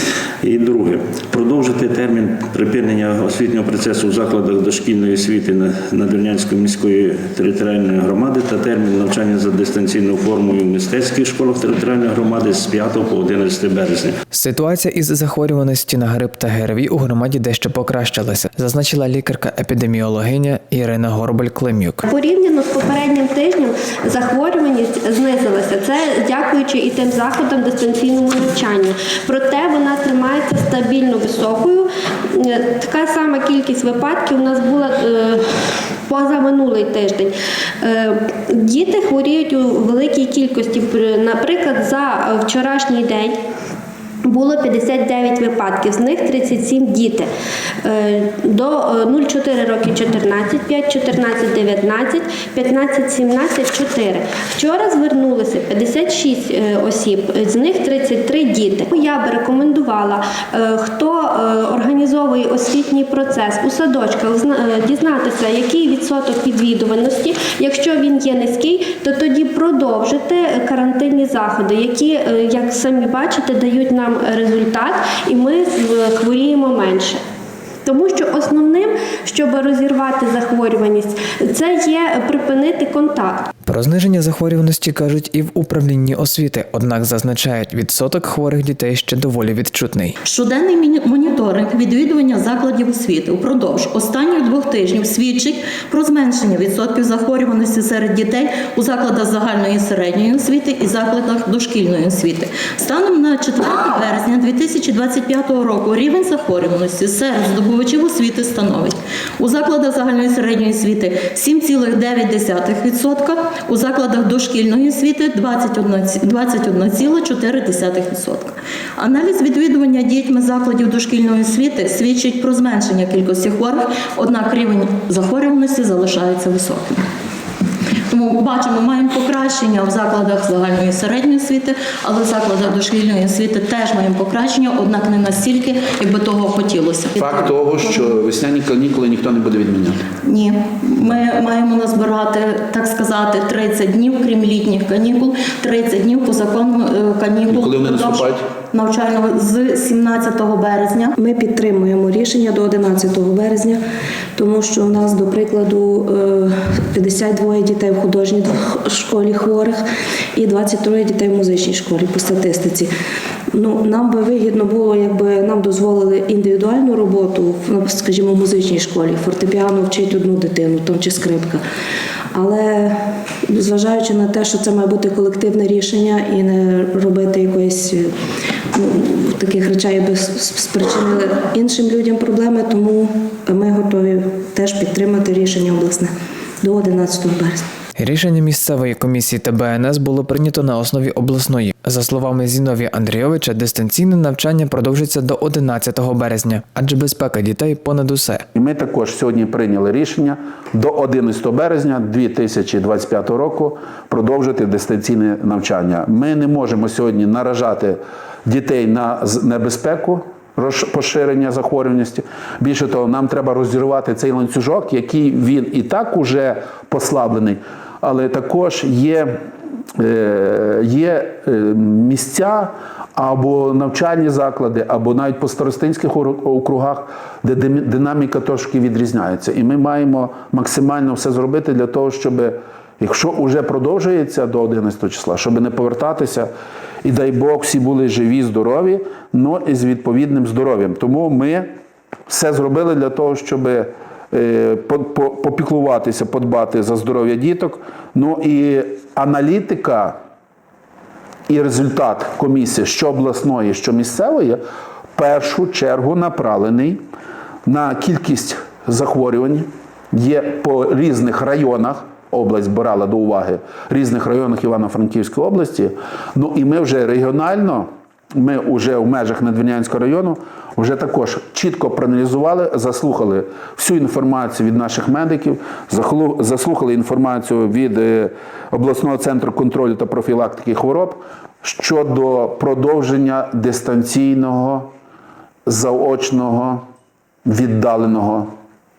І друге, продовжити термін припинення освітнього процесу в закладах дошкільної освіти на- Надвірнянської міської територіальної громади та термін навчання за дистанційною формою в мистецьких школах територіальної громади з 5 по 11 березня. Ситуація із захворюваності на грип та ГРВІ у громаді дещо покращилася, зазначила лікарка-епідеміологиня Ірина Горобель-Климюк. Порівняно з попереднім тижнем захворюваність знизилася. Це дякуючи і тим заходам дистанційному навчанню. Проте вона тримається стабільно високою. Е, Така сама кількість випадків у нас була е, поза минулий тиждень. Е, Діти хворіють у великій кількості. Наприклад, за вчорашній день. Було 59 випадків, з них 37 діти. Е, До е, 0,4 роки 14, 5, 14, 19, 15, 17, 4. Вчора звернулися 56 е, осіб, з них 33 діти. Я би рекомендувала, е, хто е, організовує освітній процес у садочках, зна- е, дізнатися, який відсоток відвідуваності. Якщо він є низький, то тоді продовжити карантинні заходи, які, е, як самі бачите, дають нам результат, і ми е, хворіємо менше. Тому що основним, щоб розірвати захворюваність, це є припинити контакт. Про зниження захворюваності кажуть і в управлінні освіти, однак зазначають, відсоток хворих дітей ще доволі відчутний. Щоденний моніторинг відвідування закладів освіти упродовж останніх двох тижнів свідчить про зменшення відсотків захворюваності серед дітей у закладах загальної середньої освіти і закладах дошкільної освіти. Станом на 4 березня 2025 року рівень захворюваності серед здобувачів освіти становить у закладах загальної середньої освіти 7,9%, у закладах дошкільної освіти 21,4%. Аналіз відвідування дітьми закладів дошкільної освіти свідчить про зменшення кількості хворих, однак рівень захворюваності залишається високим. Тому бачимо, маємо покращення в закладах загальної середньої освіти, але в закладах дошкільної освіти теж маємо покращення, однак не настільки, як би того хотілося. Факт того, що весняні канікули ніхто не буде відміняти. Ні, ми маємо назбирати, так сказати, 30 днів, крім літніх канікул, 30 днів по закону е, канікул. І коли вони наступають? Навчального з 17 березня. Ми підтримуємо рішення до 11 березня, тому що у нас, до прикладу, е, 52 дітей в художній школі хворих і 23 дітей в музичній школі по статистиці. Ну, нам би вигідно було, якби нам дозволили індивідуальну роботу, скажімо, в музичній школі. Фортепіано вчить одну дитину, там чи скрипка. Але зважаючи на те, що це має бути колективне рішення і не робити якоїсь е, ну, таких речей, би с- с- спричинили іншим людям проблеми, тому ми готові теж підтримати рішення обласне до 11 березня. Рішення місцевої комісії та БНС було прийнято на основі обласної. За словами Зіновія Андрійовича, дистанційне навчання продовжиться до 11 березня, адже безпека дітей понад усе. Ми також сьогодні прийняли рішення до 11 березня 2025 року продовжити дистанційне навчання. Ми не можемо сьогодні наражати дітей на небезпеку. Поширення захворюваності. Більше того, нам треба розірвати цей ланцюжок, який він і так уже послаблений, але також є, е, є е, місця або навчальні заклади, або навіть по старостинських округах, де динаміка трошки відрізняється. І ми маємо максимально все зробити для того, щоб Якщо вже продовжується до 11 числа, щоб не повертатися, і дай Бог, всі були живі, здорові, ну і з відповідним здоров'ям. Тому ми все зробили для того, щоб е, по- по- попіклуватися, подбати за здоров'я діток. Ну і аналітика і результат комісії, що обласної, що місцевої, в першу чергу направлений на кількість захворювань. Є по різних районах. Область брала до уваги різних районах Івано-Франківської області. Ну і ми вже регіонально, ми вже в межах Надвірнянського району вже також чітко проаналізували, заслухали всю інформацію від наших медиків, заслухали інформацію від е, обласного центру контролю та профілактики хвороб щодо продовження дистанційного, заочного, віддаленого